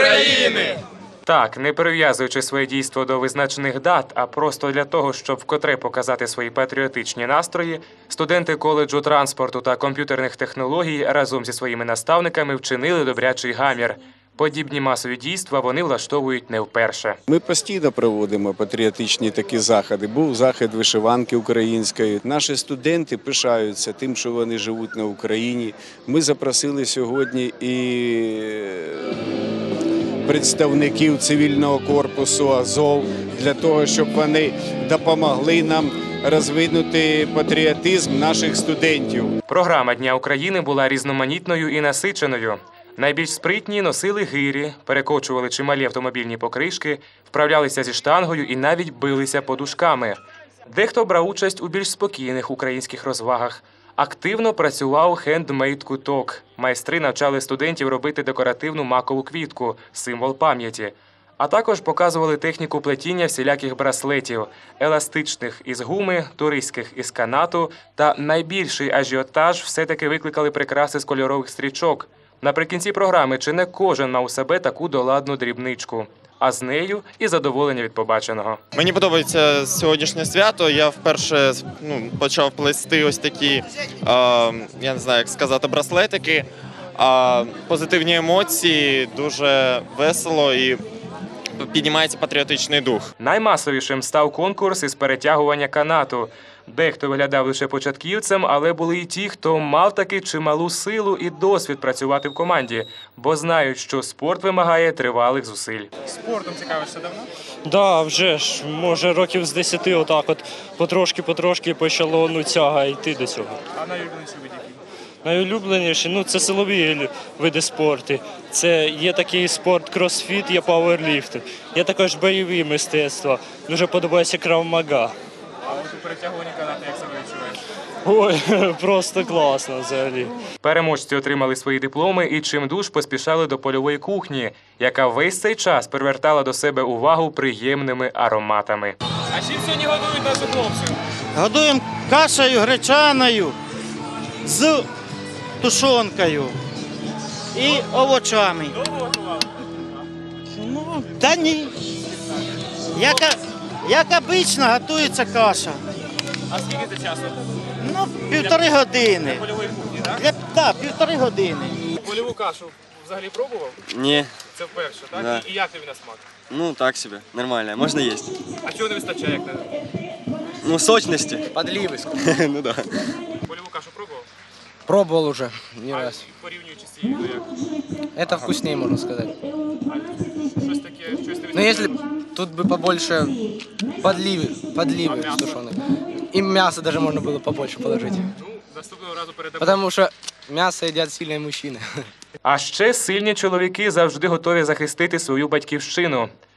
Так, не прив'язуючи своє дійство до визначених дат, а просто для того, щоб вкотре показати свої патріотичні настрої, студенти коледжу транспорту та комп'ютерних технологій разом зі своїми наставниками вчинили добрячий гамір. Подібні масові дійства вони влаштовують не вперше. Ми постійно проводимо патріотичні такі заходи. Був захід вишиванки української. Наші студенти пишаються тим, що вони живуть на Україні. Ми запросили сьогодні і представників цивільного корпусу Азов для того, щоб вони допомогли нам розвинути патріотизм наших студентів. Програма Дня України була різноманітною і насиченою. Найбільш спритні носили гирі, перекочували чималі автомобільні покришки, вправлялися зі штангою і навіть билися подушками. Дехто брав участь у більш спокійних українських розвагах. Активно працював хендмейд куток. Майстри навчали студентів робити декоративну макову квітку, символ пам'яті. А також показували техніку плетіння всіляких браслетів, еластичних із гуми, туристських із канату. Та найбільший ажіотаж все-таки викликали прикраси з кольорових стрічок. Наприкінці програми чи не кожен мав у себе таку доладну дрібничку, а з нею і задоволення від побаченого. Мені подобається сьогоднішнє свято. Я вперше ну, почав плести ось такі, е, я не знаю, як сказати, браслетики. А позитивні емоції, дуже весело і піднімається патріотичний дух. Наймасовішим став конкурс із перетягування канату. Дехто виглядав лише початківцем, але були і ті, хто мав таки чималу силу і досвід працювати в команді, бо знають, що спорт вимагає тривалих зусиль. Спортом цікавишся давно? Да, вже ж, може, років з 10 отак от потрошки-потрошки почало ну, тяга йти до цього. А найулюбленіший вид який? Найулюбленіші, ну це силові види спорту. Це є такий спорт кросфіт, є пауерліфт. Є також бойові мистецтва. Дуже подобається кравмага. А от у перетягуванні канати як себе відчуваєш? Ой, просто класно взагалі. Переможці отримали свої дипломи і чимдуж поспішали до польової кухні, яка весь цей час привертала до себе увагу приємними ароматами. А чим сьогодні годують наших хлопців? Годуємо кашею гречаною з тушонкою і овочами. Ну, та ні. Як, як обично готується каша. А скільки це часу? Ну, півтори години. Польової кухні, так? Для, так, півтори години. Польову кашу взагалі пробував? Не, Це вперше, так? Да. І, як тобі на смак? ну так себе, нормально, можно есть. А чого не вистачає, як на Ну, сочности. Подливы. ну да. польову кашу пробував? Пробовал уже не а раз. Порівнюючи з цією, як? Это вкуснее, можно сказать. А щось таке, щось если тут бы побольше подливы, подливы а тушеных. И мясо даже можно было побольше положить. Ну, наступного разу передамо. Потому мясо едят сильные мужчини. А ще сильні чоловіки завжди готові захистити свою батьківщину.